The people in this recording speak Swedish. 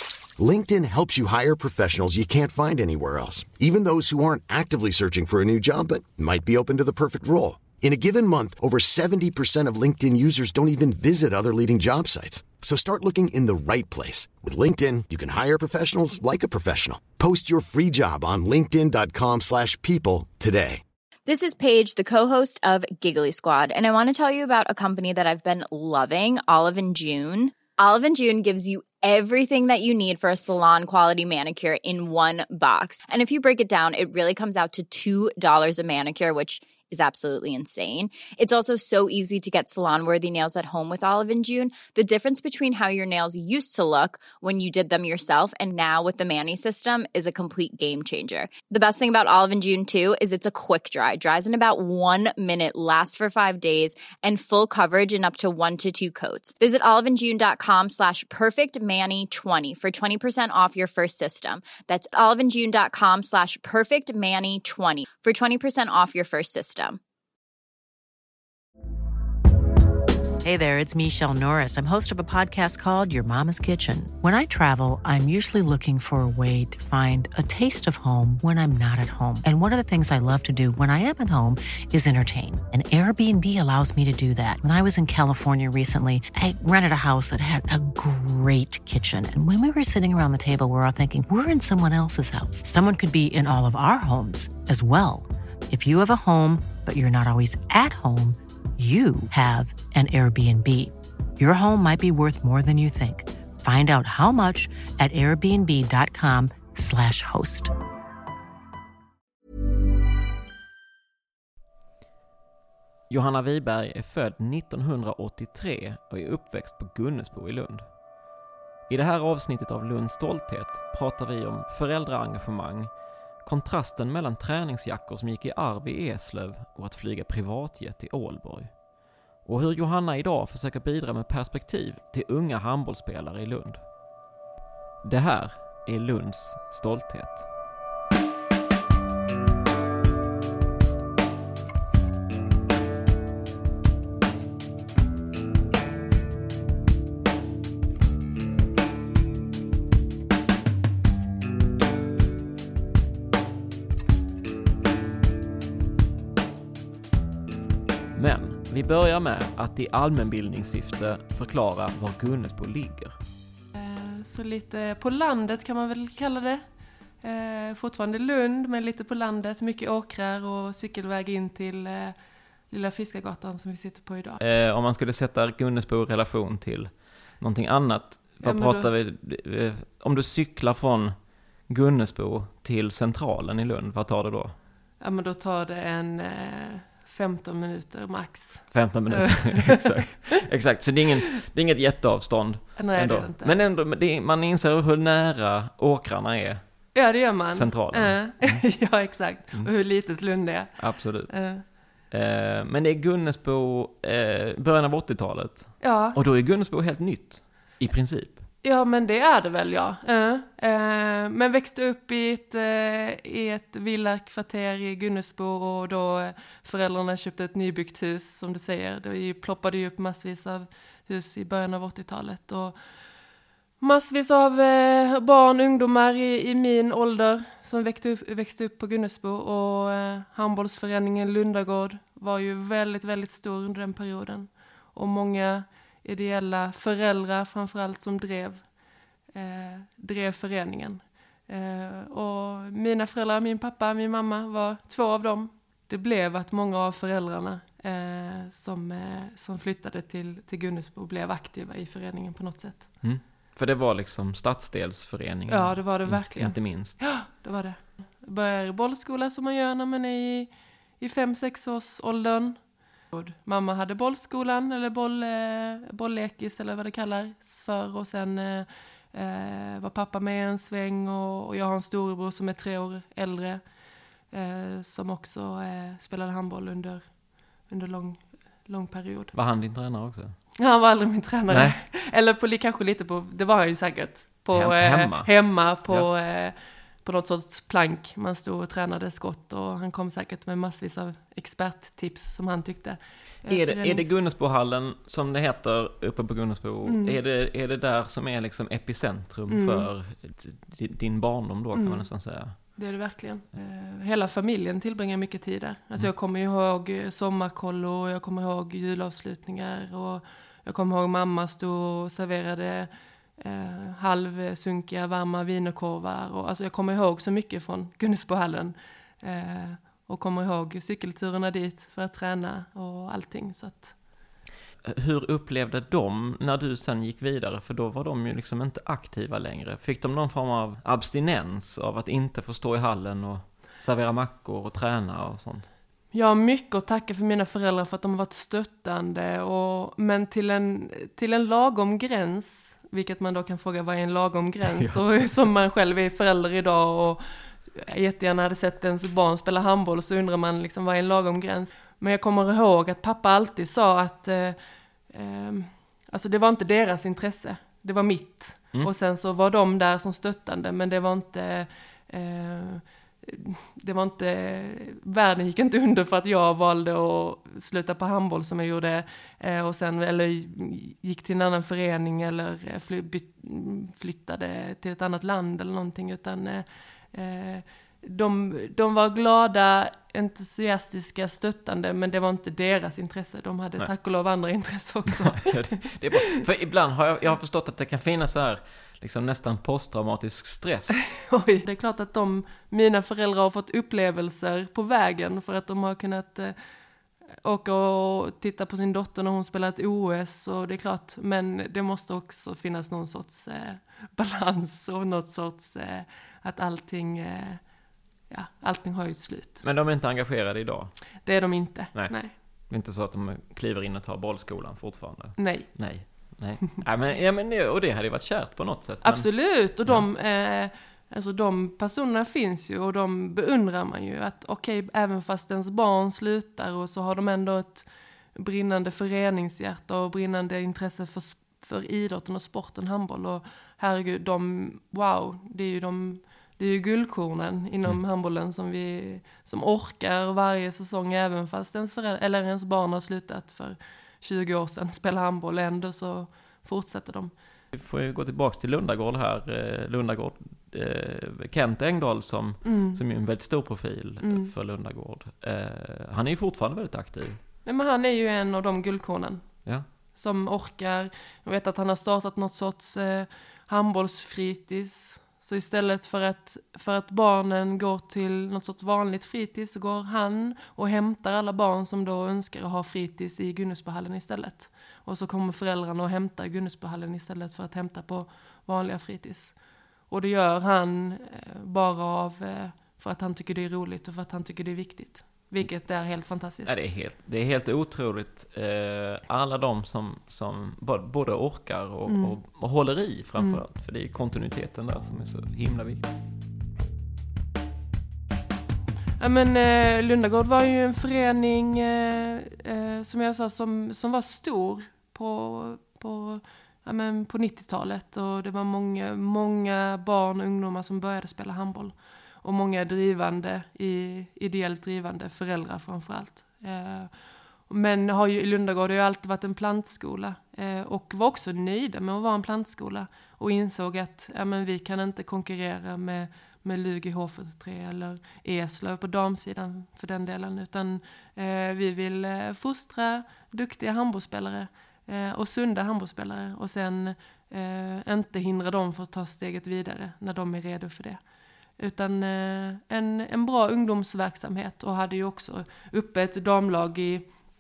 LinkedIn helps you hire professionals you can't find anywhere else, even those who aren't actively searching for a new job but might be open to the perfect role. In a given month, over 70% of LinkedIn users don't even visit other leading job sites. So start looking in the right place. With LinkedIn, you can hire professionals like a professional. Post your free job on linkedin.com slash people today. This is Paige, the co-host of Giggly Squad, and I want to tell you about a company that I've been loving, Olive and June. Olive and June gives you everything that you need for a salon quality manicure in one box. And if you break it down, it really comes out to $2 a manicure, which is absolutely insane. It's also so easy to get salon worthy nails at home with Olive and June. The difference between how your nails used to look when you did them yourself and now with the Manny system is a complete game changer. The best thing about Olive and June too is it's a quick dry, dries in about one minute, lasts for five days, and full coverage in up to one to two coats. Visit oliveandjune.com slash perfectmanny20 for 20% off your first system. That's oliveandjune.com slash perfectmanny20 for 20% off your first system. Hey there, it's Michelle Norris. I'm host of a podcast called Your Mama's Kitchen. When I travel, I'm usually looking for a way to find a taste of home when I'm not at home. And one of the things I love to do when I am at home is entertain. And Airbnb allows me to do that. When I was in California recently, I rented a house that had a great kitchen. And when we were sitting around the table, we were all thinking, we're in someone else's house. Someone could be in all of our homes as well. If you have a home, but you're not always at home, you have an Airbnb. Your home might be worth more than you think. Find out how much at airbnb.com/slash host. Johanna Wiberg är född 1983 och är uppväxt på Gunnesbo i Lund. I det här avsnittet av Lunds stolthet pratar vi om föräldraengagemang, kontrasten mellan träningsjackor som gick i arv i Eslöv och att flyga privatjet i Ålborg. Och hur Johanna idag försöker bidra med perspektiv till unga handbollsspelare i Lund. Det här är Lunds stolthet. Vi börjar med att i allmänbildningssyfte förklara var Gunnesbo ligger. Eh, Så lite på landet kan man väl kalla det. Eh, fortfarande Lund, men lite på landet. Mycket åkrar och cykelväg in till eh, Lilla Fiskargatan som vi sitter på idag. Eh, om man skulle sätta Gunnesbo i relation till någonting annat, vad Ja, pratar vi? eh, Om du cyklar från Gunnesbo till Centralen i Lund, vad tar det då? Ja, men då tar det en eh, 15 minuter max. 15 minuter, exakt. Exakt, så det är, ingen, det är inget jätteavstånd. Nej, ändå. det är inte. Men ändå, det man inser hur nära åkrarna är, Ja, det gör man. Centralen. Eh, ja, exakt. Och hur litet Lund är. absolut. Eh, Eh, men det är Gunnesbo, eh, början av 80-talet. ja. Och då är Gunnesbo helt nytt, i princip. Ja, men det är det väl, ja. Uh, uh, men växte upp i ett, uh, i ett villakvarter i Gunnesbo och då eh, föräldrarna köpte ett nybyggt hus, som du säger. Det ploppade ju upp massvis av hus i början av 80-talet. Och massvis av barn, ungdomar i, i min ålder som växte upp, växte upp på Gunnesbo och handbollsföreningen Lundagård var ju väldigt, väldigt stor under den perioden. Och många ideella föräldrar framförallt som drev, eh, drev föreningen. Eh, och mina föräldrar, min pappa, min mamma var två av dem. Det blev att många av föräldrarna eh, som, eh, som flyttade till, till Gunnesbo blev aktiva i föreningen på något sätt. Mm. För det var liksom stadsdelsföreningen. Ja, det var det verkligen. Inte minst. Ja, det var det. Började i bollskola som man gör när man är i, i fem sex års åldern. Mamma hade bollskolan eller boll, eh, bolllekis eller vad det kallas för och sen eh, eh, var pappa med en sväng och, och jag har en storebror som är tre år äldre eh, som också eh, spelade handboll under, under lång, lång period. Var han din tränare också? Han var aldrig min tränare. Nej. Eller på, kanske lite på, det var han ju säkert. På, Hem- hemma. hemma på, eh, på något sorts plank. Man stod och tränade skott och han kom säkert med massvis av experttips som han tyckte. Är det, är det Gunnesbohallen som det heter uppe på Gunnesbo? Mm. Är, det, är det där som är liksom epicentrum mm. för din barndom då kan mm. man nästan säga? Det är det verkligen. Eh, hela familjen tillbringar mycket tid där. Alltså jag kommer ihåg sommarkollo, jag kommer ihåg julavslutningar och jag kommer ihåg mamma stod och serverade eh, halvsunkiga varma wienerkorvar. Och, alltså jag kommer ihåg så mycket från Gunnesbohallen. Eh, och kommer ihåg cykelturerna dit för att träna och allting. Så att... Hur upplevde de när du sen gick vidare? För då var de ju liksom inte aktiva längre. Fick de någon form av abstinens av att inte få stå i hallen och servera mackor och träna och sånt? Jag har mycket att tacka för mina föräldrar för att de har varit stöttande och, men till en, till en lagom gräns, vilket man då kan fråga vad är en lagom gräns, ja. och, som man själv är förälder idag och jättegärna hade sett ens barn spela handboll så undrar man liksom vad är en lagom gräns. Men jag kommer ihåg att pappa alltid sa att eh, eh, alltså det var inte deras intresse, det var mitt. Mm. Och sen så var de där som stöttande men det var inte eh, det var inte, världen gick inte under för att jag valde att sluta på handboll som jag gjorde eh, och sen eller gick till en annan förening eller fly, byt, flyttade till ett annat land eller någonting utan eh, Eh, de, de var glada, entusiastiska, stöttande, men det var inte deras intresse. De hade Nej. tack och lov andra intresse också. det är bra. För ibland har jag, jag har förstått att det kan finnas så här, liksom nästan posttraumatisk stress. Oj, det är klart att de, mina föräldrar har fått upplevelser på vägen för att de har kunnat eh, åka och titta på sin dotter när hon spelar ett OS och det är klart, men det måste också finnas någon sorts eh, balans och något sorts eh, att allting, eh, ja, allting har ju ett slut. Men de är inte engagerade idag? Det är de inte, nej. nej. Det är inte så att de kliver in och tar bollskolan fortfarande? Nej. Nej. Nej. ja, men, ja, men, och det hade ju varit kärt på något sätt. Men... Absolut, och de, eh, alltså de personerna finns ju och de beundrar man ju. Att okej, okay, även fast ens barn slutar och så har de ändå ett brinnande föreningshjärta och brinnande intresse för, för idrotten och sporten handboll. Och herregud, de, wow, det är ju de det är ju guldkornen inom mm. handbollen som vi, som orkar varje säsong även fast ens föräldrar, eller ens barn har slutat för 20 år sedan spela handboll, ändå så fortsätter de. Vi får ju gå tillbaks till Lundagård här, eh, Lundagård, eh, Kent Engdahl som, mm. som är en väldigt stor profil mm. för Lundagård. Eh, han är ju fortfarande väldigt aktiv. Nej, men han är ju en av de guldkornen. Ja. Som orkar, jag vet att han har startat något sorts handbollsfritids. Så istället för att, för att barnen går till något sorts vanligt fritids så går han och hämtar alla barn som då önskar att ha fritids i Gunnesbohallen istället. Och så kommer föräldrarna och hämtar i Gunnesbohallen istället för att hämta på vanliga fritids. Och det gör han eh, bara av, eh, för att han tycker det är roligt och för att han tycker det är viktigt. Vilket är helt fantastiskt. Ja, det, är helt, det är helt otroligt. Eh, alla de som, som både orkar och, mm. och, och håller i framförallt. Mm. För det är kontinuiteten där som är så himla viktig. Ja men eh, Lundagård var ju en förening, eh, eh, som jag sa, som, som var stor på, på, ja, men på 90-talet. Och det var många, många barn och ungdomar som började spela handboll och många drivande, i, ideellt drivande föräldrar framförallt. Eh, men har ju, Lundagård har ju alltid varit en plantskola eh, och var också nöjda med att vara en plantskola och insåg att ja, men vi kan inte konkurrera med, med Lugi H43 eller Eslöv på damsidan för den delen utan eh, vi vill eh, fostra duktiga handbollsspelare eh, och sunda handbollsspelare och sen eh, inte hindra dem för att ta steget vidare när de är redo för det. Utan eh, en, en bra ungdomsverksamhet och hade ju också uppe ett damlag i